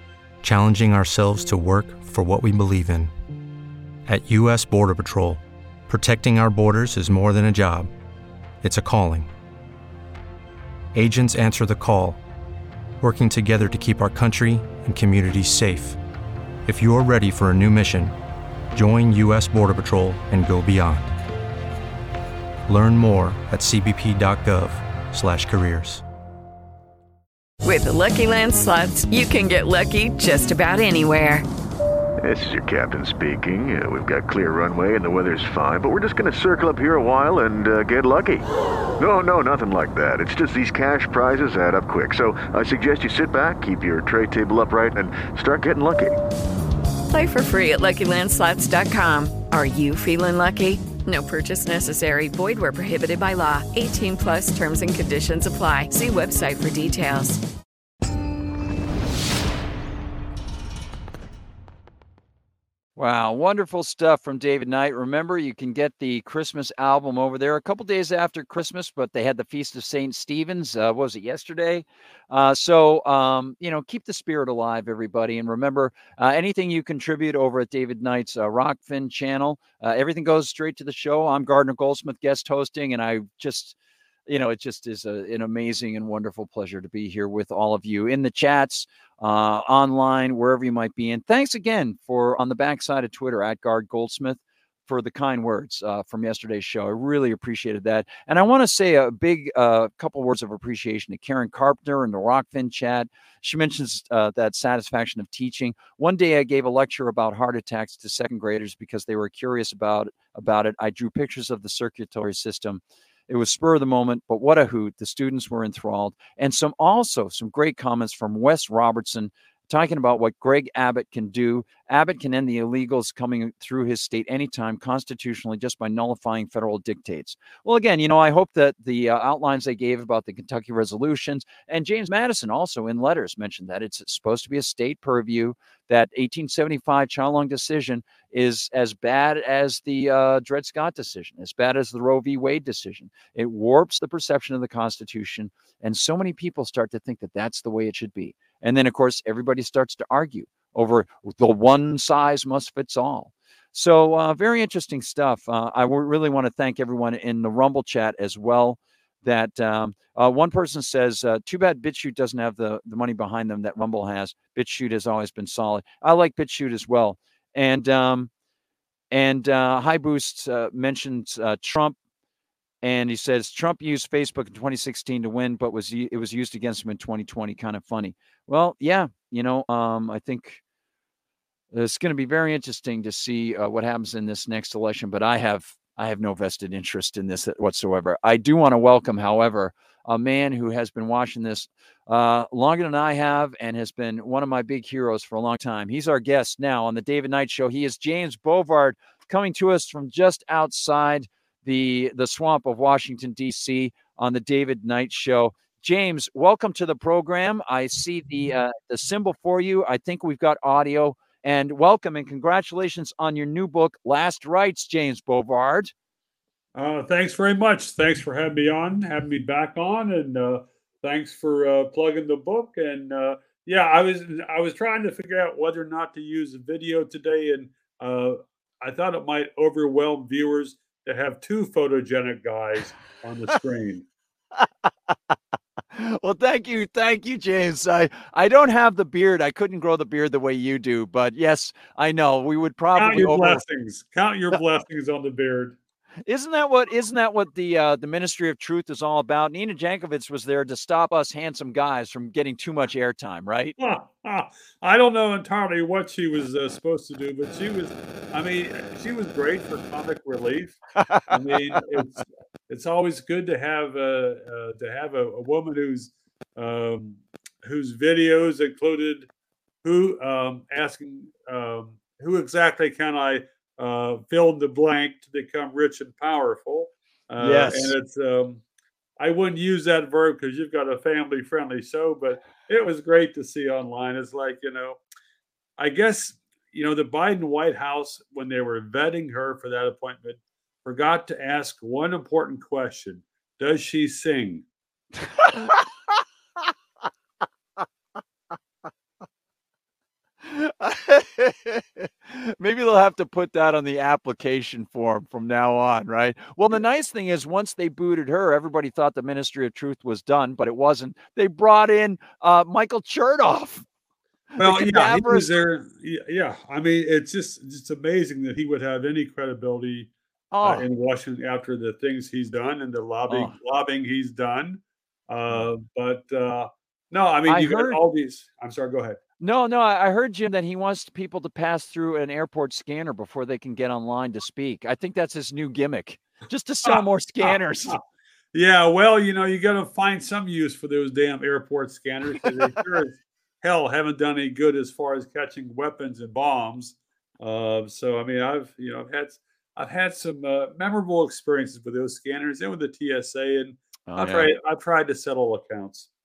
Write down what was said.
challenging ourselves to work for what we believe in. At U.S. Border Patrol, protecting our borders is more than a job, it's a calling. Agents answer the call, working together to keep our country and communities safe. If you're ready for a new mission, join U.S. Border Patrol and go beyond. Learn more at cbp.gov/careers. With the Lucky Land slots, you can get lucky just about anywhere. This is your captain speaking. Uh, we've got clear runway and the weather's fine, but we're just going to circle up here a while and uh, get lucky. No, no, nothing like that. It's just these cash prizes add up quick. So I suggest you sit back, keep your tray table upright, and start getting lucky. Play for free at LuckyLandSlots.com. Are you feeling lucky? No purchase necessary. Void where prohibited by law. 18 plus terms and conditions apply. See website for details. Wow, wonderful stuff from David Knight. Remember, you can get the Christmas album over there a couple days after Christmas, but they had the Feast of St. Stephen's. Uh, was it yesterday? Uh, so, um, you know, keep the spirit alive, everybody. And remember, uh, anything you contribute over at David Knight's uh, Rokfin channel, uh, everything goes straight to the show. I'm Gardner Goldsmith, guest hosting, and I just you know, it just is a, an amazing and wonderful pleasure to be here with all of you in the chats, uh, online, wherever you might be. And thanks again for on the backside of Twitter at Gard Goldsmith for the kind words uh, from yesterday's show. I really appreciated that. And I want to say a big uh, couple words of appreciation to Karen Carpenter in the Rokfin chat. She mentions uh, that satisfaction of teaching. One day I gave a lecture about heart attacks to second graders because they were curious about, about it. I drew pictures of the circulatory system it was spur of the moment, but what a hoot. The students were enthralled. And some also some great comments from Wes Robertson talking about what Greg Abbott can do. Abbott can end the illegals coming through his state anytime constitutionally just by nullifying federal dictates. Well, again, you know, I hope that the uh, outlines they gave about the Kentucky resolutions and James Madison also in letters mentioned that it's supposed to be a state purview, that 1875 Chong decision is as bad as the uh, Dred Scott decision, as bad as the Roe v. Wade decision. It warps the perception of the Constitution, and so many people start to think that that's the way it should be. And then, of course, everybody starts to argue over the one size must fits all. So, uh, very interesting stuff. Uh, I really want to thank everyone in the Rumble chat as well. That um, uh, one person says, uh, "Too bad BitChute doesn't have the the money behind them that Rumble has. BitChute has always been solid. I like BitChute as well." And um, and uh, High Boost uh, mentioned Trump and he says Trump used Facebook in 2016 to win, but was it was used against him in 2020. Kind of funny. Well, yeah, you know, um, I think it's going to be very interesting to see uh, what happens in this next election. But I have I have no vested interest in this whatsoever. I do want to welcome, however, a man who has been watching this uh, longer than I have and has been one of my big heroes for a long time. He's our guest now on the David Knight Show. He is James Bovard, coming to us from just outside the the swamp of Washington D.C. on the David Knight Show. James, welcome to the program. I see the uh, the symbol for you. I think we've got audio. And welcome and congratulations on your new book, Last Rights, James Bovard. Uh, thanks very much. Thanks for having me on, having me back on, and uh, thanks for uh, plugging the book. And uh, yeah, I was I was trying to figure out whether or not to use a video today, and uh, I thought it might overwhelm viewers to have two photogenic guys on the screen. well, thank you, thank you, James. I I don't have the beard. I couldn't grow the beard the way you do, but yes, I know we would probably count your over- blessings. Count your blessings on the beard. Isn't that what isn't that what the uh, the Ministry of Truth is all about? Nina Jankowicz was there to stop us handsome guys from getting too much airtime, right? I don't know entirely what she was uh, supposed to do, but she was. I mean, she was great for comic relief. I mean, it's it's always good to have a uh, to have a, a woman who's um, whose videos included who um, asking um, who exactly can I uh, fill in the blank to become rich and powerful. Uh, yes. And it's, um, I wouldn't use that verb because you've got a family friendly show, but it was great to see online. It's like, you know, I guess, you know, the Biden White House, when they were vetting her for that appointment, forgot to ask one important question Does she sing? have to put that on the application form from now on, right? Well, the nice thing is, once they booted her, everybody thought the Ministry of Truth was done, but it wasn't. They brought in uh, Michael Chertoff. Well, yeah, he was there. Yeah, I mean, it's just it's amazing that he would have any credibility uh, oh. uh, in Washington after the things he's done and the lobbying oh. lobbying he's done. Uh, but uh, no, I mean, I you heard, got all these. I'm sorry. Go ahead. No, no, I heard Jim that he wants people to pass through an airport scanner before they can get online to speak. I think that's his new gimmick, just to sell more scanners. yeah, well, you know, you got to find some use for those damn airport scanners. They sure hell haven't done any good as far as catching weapons and bombs. Uh, so, I mean, I've you know I've had I've had some uh, memorable experiences with those scanners and with the TSA, and oh, I've yeah. tried I've tried to settle accounts.